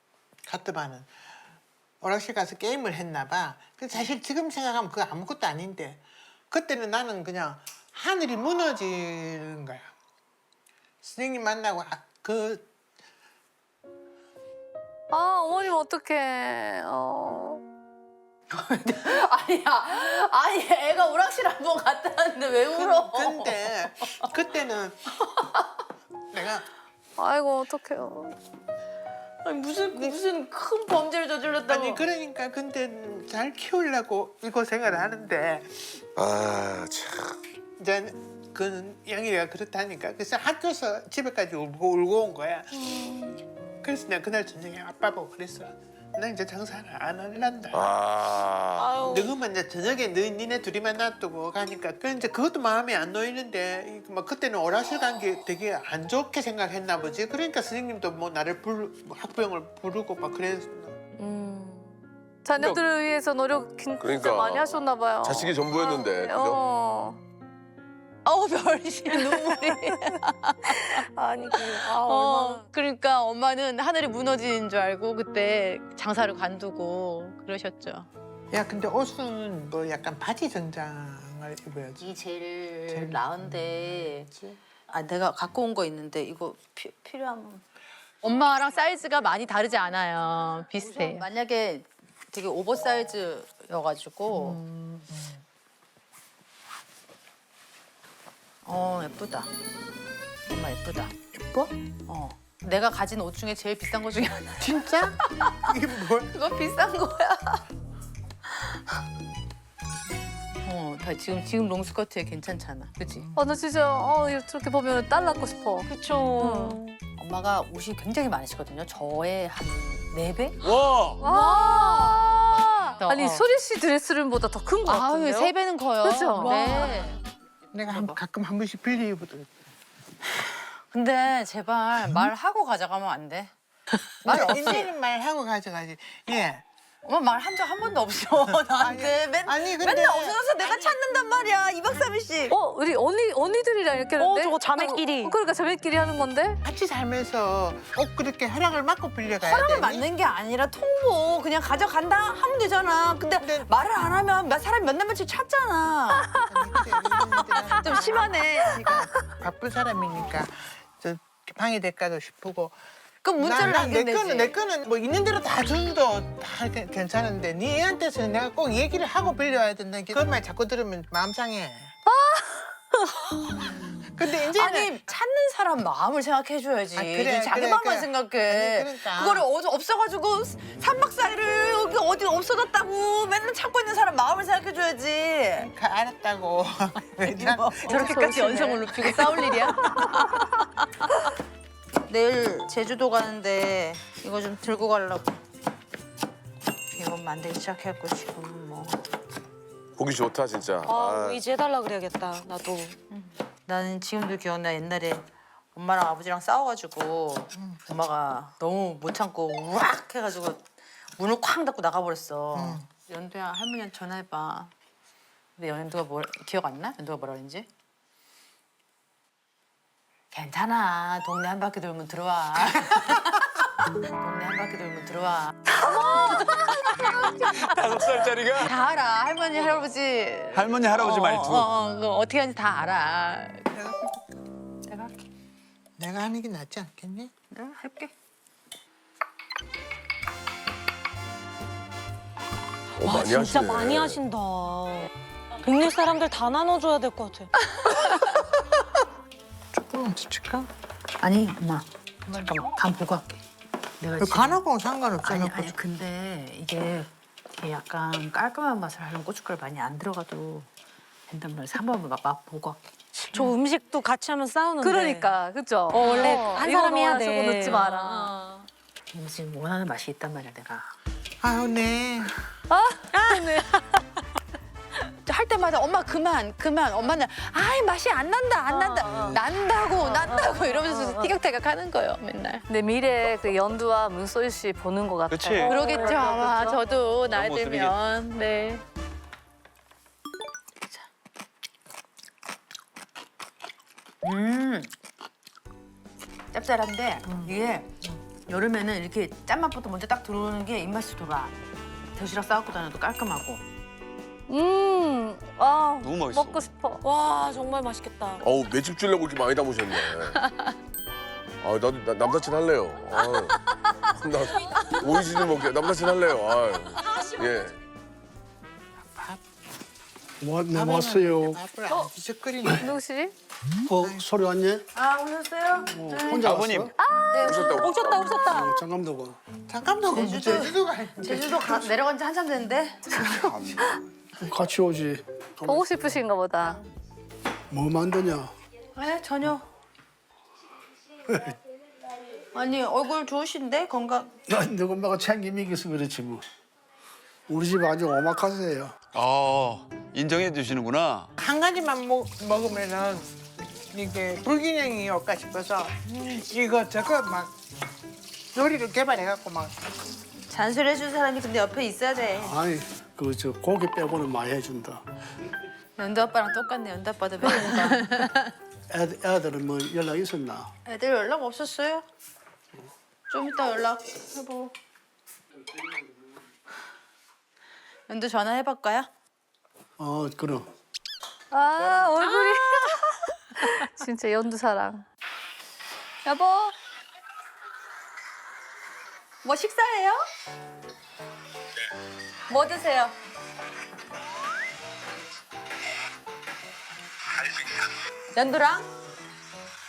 가뜨바는 오락실 가서 게임을 했나 봐. 근데 사실 지금 생각하면 그거 아무것도 아닌데 그때는 나는 그냥 하늘이 무너지는 거야. 선생님 만나고 아, 그 아 어머님 어떡해. 어. 아니야 아니 애가 오락실 한 번 갔다 왔는데 왜 울어 그, 근데 그때는 내가 아이고 어떡해요. 아니, 무슨 무슨 큰 범죄를 저질렀다고 아니 그러니까 근데 잘 키우려고 이거 생활을 하는데 아 참. 이제 그 양이가 그렇다니까 그래서 학교에서 집에까지 울고 울고 온 거야. 그래서 내가 그날 저녁에 아빠 보고 그랬어. 나 이제 장사를 안 할란다. 아. 너그만 이제 저녁에 너 니네 둘이만 놔두고 가니까 그 이제 그것도 마음에 안 놓이는데 이- 막 그때는 오락실 간 게 되게 안 좋게 생각했나 보지. 그러니까 선생님도 뭐 나를 부르 뭐 학부형을 부르고 막 그랬. 음. 자녀들을 위해서 노력 진짜 그러니까. 많이 하셨나 봐요. 자식이 전부였는데 그죠? 어. 어우 별신 눈물이 아니 그 아, 얼마나. 어 그러니까 엄마는 하늘이 무너지는 줄 알고 그때 장사를 관두고 그러셨죠 야 근데 옷은 뭐 약간 바지 정장을 입어야지. 이 제일 제일 나은데 그치? 아 내가 갖고 온 거 있는데 이거 피, 필요하면 엄마랑 사이즈가 많이 다르지 않아요 비슷해요 만약에 되게 오버사이즈여가지고 음, 어 예쁘다 엄마 예쁘다 예뻐? 어 내가 가진 옷 중에 제일 비싼 거 중에 하나 진짜? 이게 뭘? 그거 비싼 거야 어 지금 지금 롱스커트에 괜찮잖아. 그치? 아, 나 진짜 어, 이렇게 보면 딸 낳고 싶어. 그쵸. 엄마가 옷이 굉장히 많으시거든요. 저의 한 네 배 와. 와. 어. 아니 소리 씨 드레스룸보다 더 큰 거 같은데요? 아유, 세 배는 커요. 그죠? 네. 내가 한, 가끔 한 번씩 빌리 입어도 근데 제발 말하고 가져가면 안 돼. 말말 없이. 이제는 말하고 가져가지 예 엄마 말 한 적 한 번도 없어. 나한테 맨, 아니 근데 맨날 없어져서 내가 찾는단 말이야. 2박 3일씩. 어, 우리 언니 언니들이랑 이렇게 하는데. 어, 저거 자매끼리. 어, 그러니까 자매끼리 하는 건데. 같이 살면서 꼭 그렇게 허락을 받고 빌려가야 사람을 되니? 맞는 게 아니라 통보 그냥 가져간다 하면 되잖아. 근데 근데- 말을 안 하면 몇 사람 몇날 며칠 찾잖아. 좀 심하네. 그러니까 바쁜 사람이니까 저 방해 될까도 싶고 그럼 문자를 나- 나- 내 남겨내지. 거는 내 거는 뭐 있는 대로 다 줘도 다 괜- 괜찮은데 네 애한테서 내가 꼭 얘기를 하고 빌려야 된다. 그런 말 자꾸 들으면 마음 상해. 근데 이제는 아니 찾는 사람 마음을 생각해줘야지. 아, 그래, 자기 그래, 마음만 그래. 생각해. 아니, 그러니까. 그거를 어디 없어가지고 3박 4일을 여기 어디 없어졌다고 맨날 찾고 있는 사람 마음을 생각해줘야지. 그 알았다고. 뭐, 저렇게까지 연성을 높이고 싸울 일이야? 내일 제주도 가는데 이거 좀 들고 가려고. 이건 만들기 시작했고 지금 뭐. 보기 좋다 진짜. 아, 아, 이제 해달라 그래야겠다. 나도. 나는 지금도 기억나 옛날에 엄마랑 아버지랑 싸워가지고 엄마가 너무 못 참고 우악 해가지고 문을 쾅 닫고 나가버렸어. 연두야 할머니한테 전화해봐. 근데 연두가 뭘 기억 안 나? 연두가 뭐라 그랬지? 괜찮아. 동네 한 바퀴 돌면 들어와. 동네 한 바퀴 돌면 들어와. 다섯 살짜리가 다 알아. 할머니 할아버지. 할머니 할아버지 어, 말투. 어, 어, 그거 어떻게 하는지 다 알아. 내가, 내가 할게. 내가 하는 게 낫지 않겠니? 내가 할게. 어, 와, 많이 진짜 하시네. 많이 하신다. 동네 사람들 다 나눠줘야 될 것 같아. 조금 더 줄까? 아니 엄마 잠깐만 간 보고 할게 내가 지금- 간하고는 상관없잖아. 아니 아니 근데 이게 이게 약간 깔끔한 맛을 하려면 고춧가루 많이 안 들어가도 된단 말이야 한번 맛, 맛 보고 할게 저 음식도 같이 하면 싸우는데. 그러니까 그죠. 어, 원래 한 이거 사람이 해야 넣어라, 돼. 저거 넣지 마라. 어. 지금 원하는 맛이 있단 말이야 내가 아유 네. 할 때마다 엄마 그만 그만. 엄마는 아이 맛이 안 난다 안 난다. 난다고 난다고 이러면서 티격태격 하는 거예요 맨날. 내 미래 그 연두와 문소희 씨 보는 것 같아. 그치. 그러겠죠 아마. 저도 나이 되면. 네. 음. 짭짤한데 이게 여름에는 이렇게 짠맛부터 먼저 딱 들어오는 게 입맛이 돌아. 도시락 싸갖고 다녀도 깔끔하고 음, 아 너무 맛있어. 먹고 싶어. 와, 정말 맛있겠다. 어우 매집 주려고 이렇게 많이 담으셨네. 아 나도 나, 남사친 할래요. 아유. 나 오이지를 먹게 남사친 할래요. 아유. 예. 뭐, 네, 왔어요. 앞으로 안 뒤적거리네. 누구 씨? 어, 소리 왔니? 아 오셨어요? 어, 혼자 아버님. 왔어? 오셨다고. 오셨다, 오셨다. 어, 장감도 봐. 잠깐만 제주도-. 제주도 가, 내려간 지 한참 됐는데 같이 오지. 보고 싶으신가 보다. 뭐 만드냐? 에 전혀 아니 얼굴 좋으신데 건강 나 너가 엄마가 챙김이 있어서 그렇지 뭐. 우리 집 아주 오마카세예요. 어, 인정해 주시는구나. 한 가지만 먹, 먹으면은 이게 불균형이 올까 싶어서 이거 저거 막 요리를 개발해갖고 막 잔소리 해줄 사람이 근데 옆에 있어야 돼 아니, 그 저 고기 빼고는 많이 해준다. 연두 아빠랑 똑같네 연두 아빠도 배우니까 애들, 애들은 뭐 연락 있었나? 애들 연락 없었어요? 좀 이따 연락 해보 연두 전화 해볼까요? 어, 그럼. 아 얼굴이 진짜 연두 사랑. 여보. 뭐 식사해요? 뭐 드세요? 연두랑?